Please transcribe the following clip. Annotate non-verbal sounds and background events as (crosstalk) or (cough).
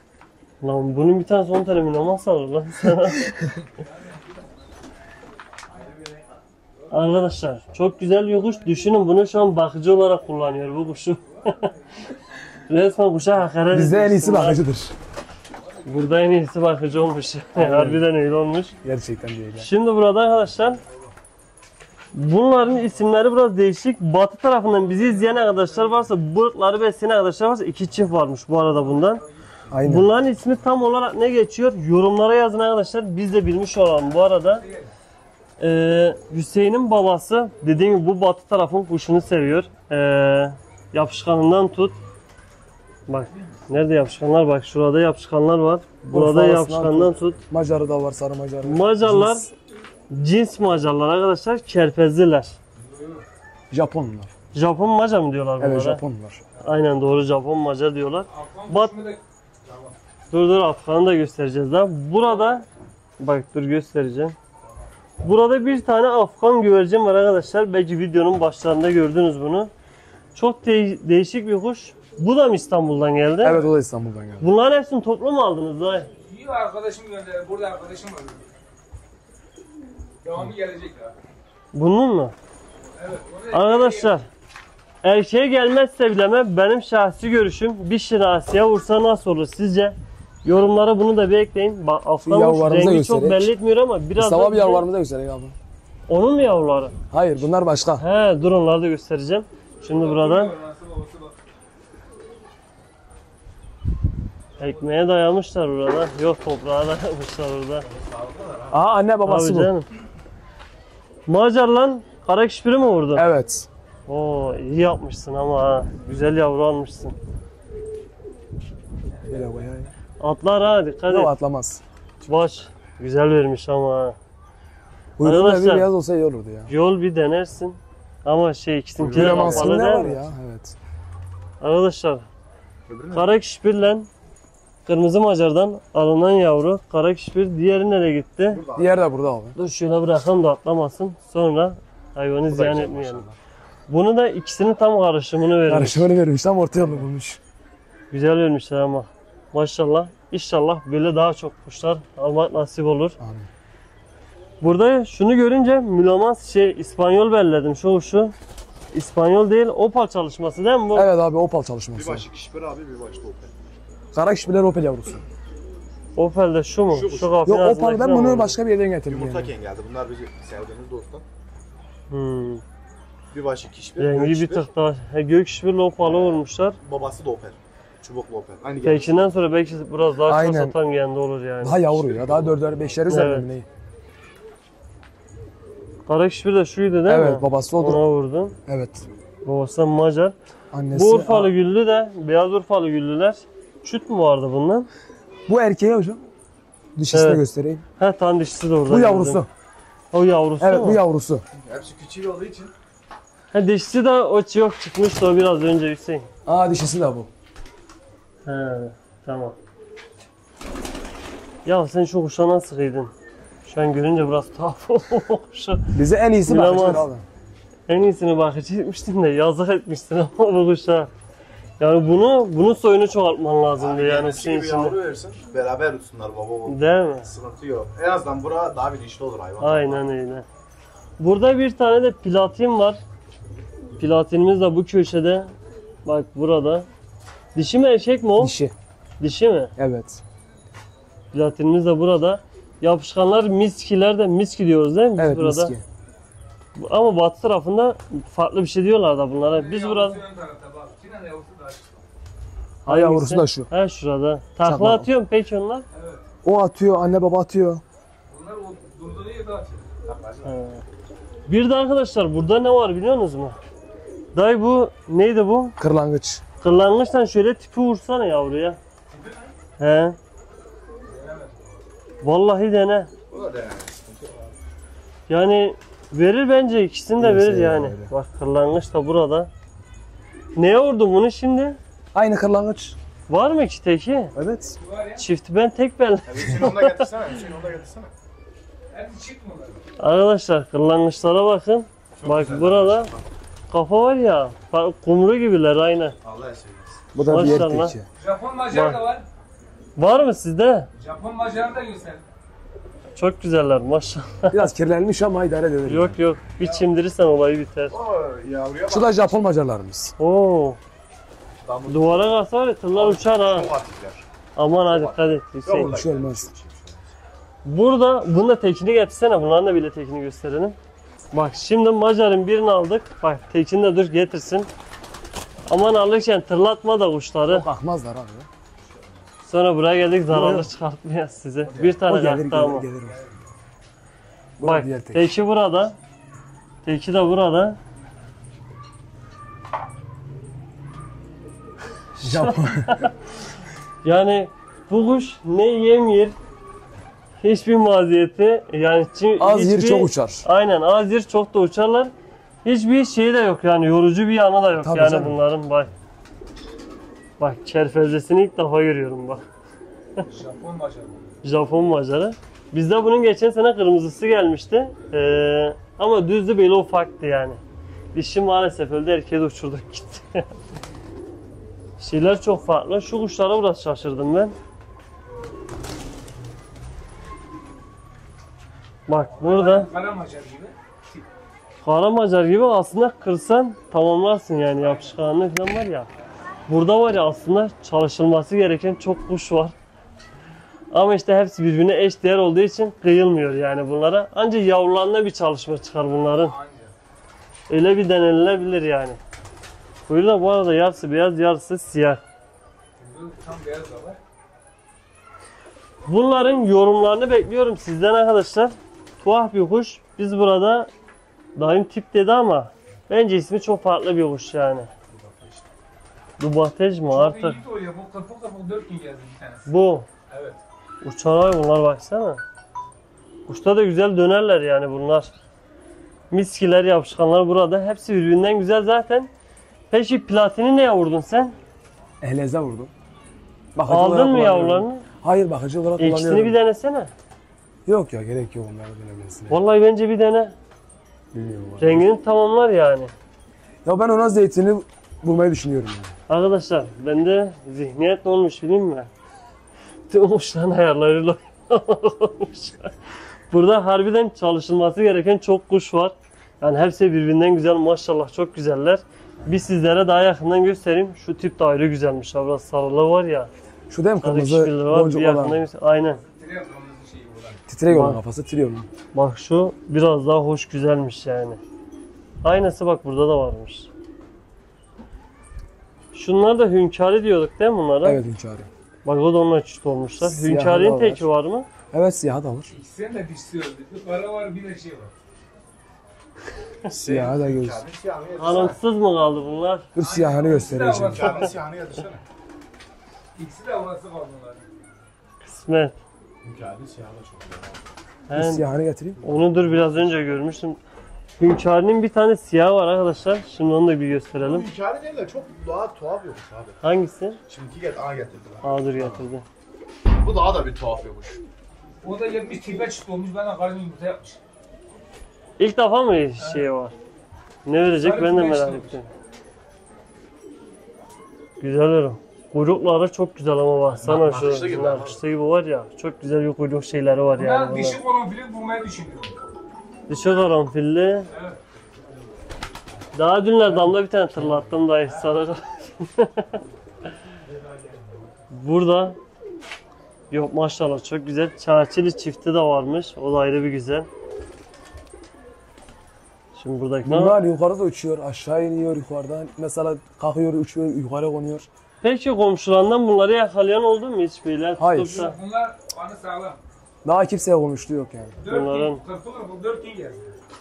Lan bunun bir tane son tane minamaz alır lan sana. Arkadaşlar çok güzel bir kuş. Düşünün bunu şu an bakıcı olarak kullanıyor bu kuşu. (laughs) Resmen kuşa hakaret Bizde en iyisi etmişsin lan. bakıcıdır. Burada en iyisi bakıcı olmuş. (laughs) Harbiden öyle olmuş. Gerçekten değil. Şimdi burada arkadaşlar bunların isimleri biraz değişik. Batı tarafından bizi izleyen arkadaşlar varsa, bu ırkları besleyen arkadaşlar varsa iki çift varmış bu arada bundan. Aynen. Bunların ismi tam olarak ne geçiyor? Yorumlara yazın arkadaşlar. Biz de bilmiş olalım bu arada. Ee, Hüseyin'in babası dediğim gibi bu batı tarafın kuşunu seviyor. Ee, yapışkanından tut. Bak nerede yapışkanlar? Bak şurada yapışkanlar var. Burada Urfa'sından yapışkandan tut. Macarı da var, sarı Macarı. Macarlar Cins. Cins Macarlar arkadaşlar kerpezliler. Japonlar. Japon Macar mı diyorlar bunlara? Evet Japonlar. Aynen doğru Japon Macar diyorlar. Bat Dur dur Afgan'ı da göstereceğiz daha. Burada bak dur göstereceğim. Burada bir tane Afgan güvercin var arkadaşlar. Belki videonun başlarında gördünüz bunu. Çok de- değişik bir kuş. Bu da mı İstanbul'dan geldi? Evet o da İstanbul'dan geldi. Bunların hepsini toplu mu aldınız dayı? İyi arkadaşım gönderdi. Burada arkadaşım var. Devamı gelecek ya. Bunun mu? Evet. Arkadaşlar erkeğe gelmezse bileme benim şahsi görüşüm bir şinasiye vursa nasıl olur sizce? Yorumlara bunu da bir ekleyin. Bak yavrularımıza rengi çok göstererek. belli etmiyor ama biraz da Sabah bir bize- yavrularımıza göstereyim abi. Onun mu yavruları? Hayır bunlar başka. He dur onları da göstereceğim. Şimdi burada Anası babası bak. ekmeğe dayamışlar burada. Yok toprağa dayamışlar orada. Aa anne babası Abi bu. canım. Macar lan kara kişpiri mi vurdu? Evet. Oo iyi yapmışsın ama ha. Güzel yavru almışsın. Böyle bayağı. Atlar ha dikkat Yok et. atlamaz. Baş. Güzel vermiş ama ha. Arkadaşlar- bir beyaz olsa iyi olurdu ya. Yol bir denersin. Ama şey ikisinki de kapalı ne değil var mi? ya? Evet. Arkadaşlar kara kişpirle Kırmızı Macar'dan alınan yavru. Kara kişbir. Diğeri nereye gitti? Diğer de burada abi. Dur şöyle bırakalım da atlamasın. Sonra hayvanı ziyan etmeyelim. Bunu da ikisinin tam karışımını vermiş. Karışımını vermiş tam orta yolu bulmuş. Güzel vermişler ama. Maşallah. İnşallah böyle daha çok kuşlar almak nasip olur. Amin. Burada şunu görünce mülamaz şey İspanyol belledim şu kuşu. İspanyol değil opal çalışması değil mi bu? Evet abi opal Bir çalışması. başı kişper abi bir başı da opel. Kara kişbiler opal yavrusu. Opel de şu mu? Şu Şu, Yok mi bunu başka bir yerden getirdim yani. Yumurtaken geldi. Bunlar bizi sevdiğimiz dostlar. Hmm. Bir başı kişper. Rengi bir tık daha. He, gök şibirli opalı vurmuşlar. Babası da opel. Çubuklu opel. Aynı geldi. Pekinden sonra belki biraz daha Aynen. çok satan geldi olur yani. Daha yavru ya. Daha dörder beşler üzerinde Evet. neyi? Kara kişbir de şuydu değil mi? Evet babası odur. Ona vurdum. Evet. Babası da Macar. Annesi. Bu Urfalı güllü de beyaz Urfalı güllüler. Çüt mü vardı bundan? Bu erkeği hocam. Dişisini Evet. göstereyim. He tan dişisi de orada. Bu gördüm. yavrusu. O yavrusu Evet mu? bu yavrusu. Hepsi küçük olduğu için. He dişisi de o yok çıkmıştı o biraz önce Hüseyin. Aa dişisi de bu. He tamam. Ya sen şu kuşa nasıl kıydın? Şu an görünce biraz tuhaf (laughs) olmuş. Bize en iyisi Bilemez. abi. En iyisini bakıcı etmiştin de yazık etmiştin ama bu kuşa. Yani bunu, bunun soyunu çoğaltman lazımdı yani kendisi şeyin gibi içinde. yavru versin. Beraber tutsunlar baba oğul. Değil mi? Sıkıntı yok. En azından bura daha bilinçli olur hayvan. Aynen öyle. Burada bir tane de platin var. Platinimiz de bu köşede. Bak burada. Dişi mi erkek mi o? Dişi. Dişi mi? Evet. Platinimiz de burada. Yapışkanlar miskiler de miski diyoruz değil mi biz Evet burada? miski. Ama batı tarafında farklı bir şey diyorlar da bunlara. Biz burada Yavrusu ön tarafta bak. Çin'in yavrusu da açık. Ha yavrusu da şu. He şurada. Takla Çakma. atıyor mu peki onlar? Evet. O atıyor, anne baba atıyor. Bunlar o durduğu yerde. He. Bir de arkadaşlar burada ne var biliyor musunuz mu? Dayı bu neydi bu? Kırlangıç. Kırlangıçtan şöyle tipi vursana yavruya. He. Vallahi dene. O da yani. Yani verir bence ikisini de Neyse verir ya, yani. Bak kırlangıç da burada. Neye vurdun bunu şimdi? Aynı kırlangıç. Var mı ki teki? Evet. Var ya. Çifti ben tek ben. Hüseyin onu da getirsene. Hüseyin onu da getirsene. Hepsi çift mi onlar? Arkadaşlar kırlangıçlara bakın. Çok Bak burada kafa var ya. bak Kumru gibiler aynı. Allah esirgesin. Bu da Maşallah. teki. Japon Macar Var. da var. Var mı sizde? Japon Macar da göster. Çok güzeller maşallah. Biraz kirlenmiş ama idare eder. yok yok. Bir çimdirirsen olayı biter. O yavruya bak. Şu da Japon macarlarımız. Oo. Damız Duvara kalsa var ya tırlar uçar ha. çok atikler. Aman ha dikkat et Hüseyin. Bir şey olmaz. Burada bunun da tekini getirsene. Bunların da bile tekini gösterelim. Bak şimdi Macar'ın birini aldık. Bak tekini de dur getirsin. Aman alırken tırlatma da kuşları. Kalkmazlar abi. ya. Sonra buraya geldik zararlı Yok. çıkartmaya size. Bir tane gelir kalktı ama. gelir gelir. Bu da Bak diğer tek. teki burada. Teki de burada. Japon. (laughs) Yani bu kuş ne yem yer hiçbir maziyeti yani çi- Az yer hiçbir- çok uçar. Aynen az yer çok da uçarlar. Hiçbir şey de yok yani yorucu bir yanı da yok Tabii yani canım. bunların bak. Bak kerfezesini ilk defa görüyorum bak. Japon Macar. Japon macarı. Bizde bunun geçen sene kırmızısı gelmişti. Ee, ama düzdü böyle ufaktı yani. Dişi maalesef öldü erkeği de uçurduk gitti. Şeyler çok farklı. Şu kuşlara biraz şaşırdım ben. Bak burada Kara Macar gibi. kara macar gibi aslında kırsan tamamlarsın yani yapışkanlığı falan var ya. Burada var ya aslında çalışılması gereken çok kuş var. Ama işte hepsi birbirine eş değer olduğu için kıyılmıyor yani bunlara. Ancak yavrularına bir çalışma çıkar bunların. Öyle bir denilebilir yani. Kuyruğu da bu arada yarısı beyaz yarısı siyah. Tam beyaz da var. Bunların yorumlarını bekliyorum sizden arkadaşlar. Tuhaf bir kuş. Biz burada daim tip dedi ama bence ismi çok farklı bir kuş yani. Dubatej mi Çok artık? iyi oraya. Bu kapı kapı 4 gün geldi bir tanesi. Bu. Evet. Uçan ay bunlar baksana. Kuşta da güzel dönerler yani bunlar. Miskiler, yapışkanlar burada. Hepsi birbirinden güzel zaten. Peki platini neye vurdun sen? Ehleze vurdum. Bakıcı olarak Aldın mı kullanıyorum. yavrularını? Hayır bakıcı olarak İkisini kullanıyorum. bir denesene. Yok ya gerek yok onlara denemesine. Vallahi bence bir dene. Bilmiyorum. vallahi. Rengini tamamlar yani. Ya ben ona zeytini bulmayı düşünüyorum yani. Arkadaşlar bende zihniyet ne olmuş bileyim mi? Tüm kuşların ayarlarıyla olmuş. Burada harbiden çalışılması gereken çok kuş var. Yani hepsi birbirinden güzel maşallah çok güzeller. Bir sizlere daha yakından göstereyim. Şu tip de ayrı güzelmiş. Biraz sarılı var ya. Şu değil mi kırmızı boncuk olan. Aynen. Lan. Titrek olan Bak. kafası titriyor mu? Bak şu biraz daha hoş güzelmiş yani. Aynısı bak burada da varmış. Şunlar da hünkârı diyorduk değil mi bunlara? Evet hünkârı. Bak o da onlar çift olmuşlar. Siyahı Hünkârın teki var mı? Evet siyah da var. İkisinin de dişli öldü. Bir kara var bir de şey var. Siyahı da göz. Hanımsız mı kaldı bunlar? Dur siyahını göstereceğim. Kâbin siyahını yedirsene. İkisi de havası kaldı onların. Kısmet. Kâbin siyahı da çok güzel. He, siyahını getireyim. onu dur biraz önce görmüştüm. Hünkârının bir tane siyah var arkadaşlar. Şimdi onu da bir gösterelim. hikaye değil de çok daha tuhaf yokuş abi. Hangisi? Şimdiki get ana getirdiler. Aa dur getirdi. Bu daha da bir tuhaf yokuş. O da yapmış tipe çıktı olmuş bana karnı yumurta yapmış. İlk defa mı şey var? Ne verecek ben de merak ettim. Güzel ürün. Kuyrukları çok güzel ama baksana Bak, şu nakışlı gibi. nakışlı gibi var ya. Çok güzel bir kuyruk şeyleri var yani. Buna bunlar. dişi karanfili bulmayı düşünüyorum. Dışı karanfilli. Evet. Daha dünler damla bir tane tırlattım dayı sana. (laughs) Burada yok maşallah çok güzel. Çarçili çifti de varmış. O da ayrı bir güzel. Şimdi buradakiler. Bunlar yukarıda uçuyor, aşağı iniyor yukarıdan. Mesela kalkıyor, uçuyor, yukarı konuyor. Peki komşularından bunları yakalayan oldu mu hiç böyle? Hayır. Tutup da- Bunlar kanı sağlam. Daha kimseye konuştuğu yok yani. Dört Bunların- gün, kırpılır bu dört gün geldi.